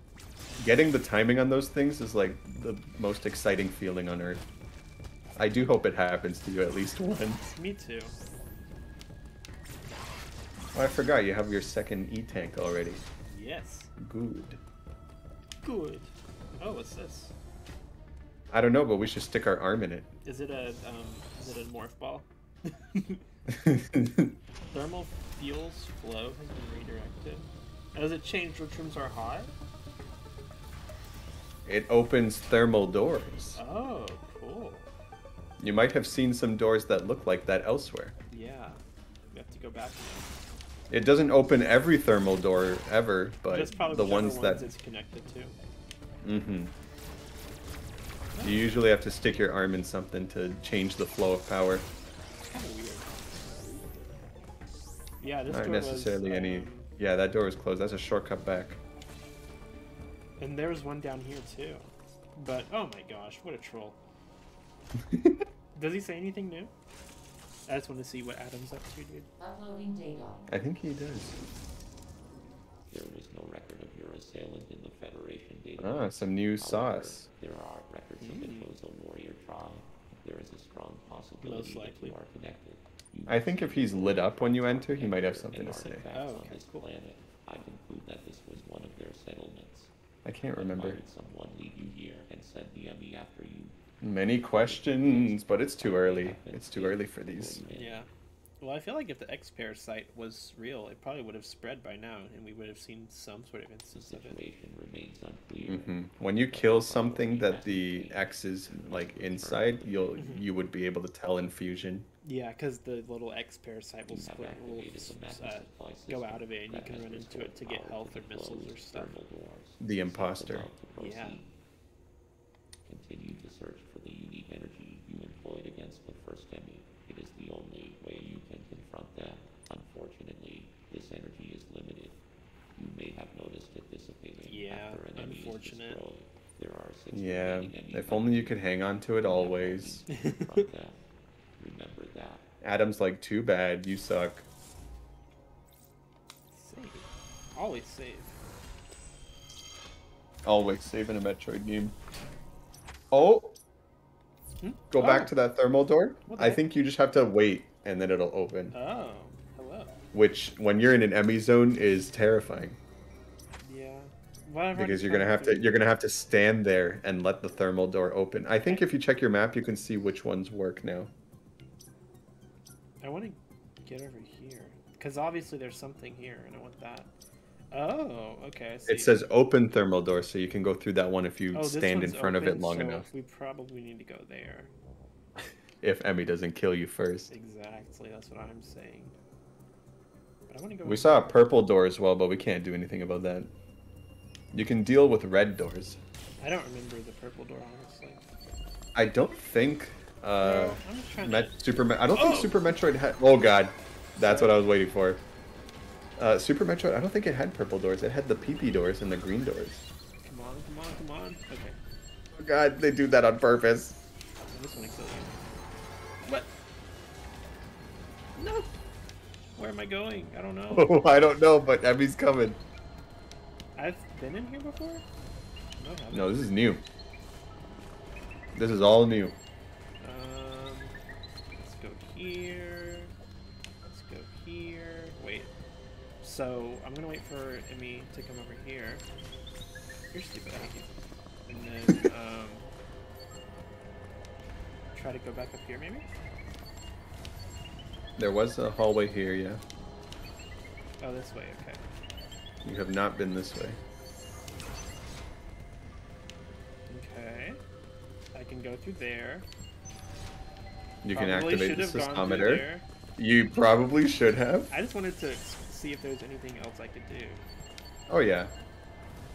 Getting the timing on those things is like the most exciting feeling on earth. I do hope it happens to you at least once. Me too. Oh, I forgot you have your second E tank already. Yes. Good. Good. Oh, what's this? I don't know, but we should stick our arm in it. Is it a um? Is it a morph ball? Thermal fuels flow has been redirected. Does it change which rooms are hot? it opens thermal doors. Oh, cool. You might have seen some doors that look like that elsewhere. Yeah. We have to go back. It doesn't open every thermal door ever, but the whichever ones that. it's connected to. Mm-hmm. You usually have to stick your arm in something to change the flow of power. It's kind of weird. Yeah, this Not door necessarily was, any. um, Yeah, that door is closed. That's a shortcut back. And there's one down here too. But oh my gosh, what a troll. Does he say anything new? I just want to see what Adam's up to, dude. Uploading data. I think he does. There is no record of your assailant in the Federation data. Ah, some new However, sauce. There are records of the Mm. Chozo warrior tribe. There is a strong possibility that likely. you are connected. You I think if he's lit up when you enter, he might have something to say. artifact Oh, on okay, this cool. planet. I conclude that this was one of their settlements. I can't remember. Why did someone lead you here and send the Emmy after you? Many questions, but it's too early. It's too early for these. Yeah. Well, I feel like if the X parasite was real, it probably would have spread by now, and we would have seen some sort of The instance of it. situation remains unclear. hmm When you kill something that the X is like inside, you'll Mhm. you would be able to tell in fusion. Yeah, because the little X parasite will split, will activated the master uh, go out of it, and you can run into it to get health or the missiles or stuff. The It's imposter. Yeah. proceed. Continue to search for the unique energy you employed against the first Emmy. It is the only way you can confront them. Unfortunately, this energy is limited. You may have noticed it dissipating Yeah, after an Emmy is unfortunate. There are Yeah, if only you could hang on to it always. You have to confront them. Remember that. Adam's like, too bad, you suck. Save. Always save. Always save in a Metroid game. Oh, Hmm? go Oh. back to that thermal door. The I heck? think you just have to wait, and then it'll open. Oh, hello. Which, when you're in an Emmy zone, is terrifying Yeah. Because you're gonna have to you're gonna have to stand there and let the thermal door open. I think if you check your map, you can see which ones work now. I want to get over here because obviously there's something here, and I want that. Oh, okay. It says open thermal door, so you can go through that one if you Oh, stand in front of it long so enough. We probably need to go there. If Emmy doesn't kill you first. Exactly. That's what I'm saying. But I want to go. We saw a purple door as well, but we can't do anything about that. You can deal with red doors. I don't remember the purple door honestly. I don't think uh, Well, I'm just trying Met- to. Super. Me- I don't think Oh! Super Metroid had. Oh God, that's what I was waiting for. Uh, Super Metroid. I don't think it had purple doors. It had the PP doors and the green doors. Come on, come on, come on. Okay. Oh God, they do that on purpose. I just want to kill you. What? No. Where am I going? I don't know. Oh, I don't know, but Emmy's coming. Been in here before. No, No, this is new. This is all new. Um, let's go here. Let's go here. Wait. So I'm gonna wait for Emmy to come over here. You're stupid. I you. And then um, try to go back up here, maybe. There was a hallway here, yeah. Oh, this way. Okay. You have not been this way. Can go through there. You can activate the should have gone through systometer. there. You probably should have. I just wanted to see if there's anything else I could do. Oh yeah.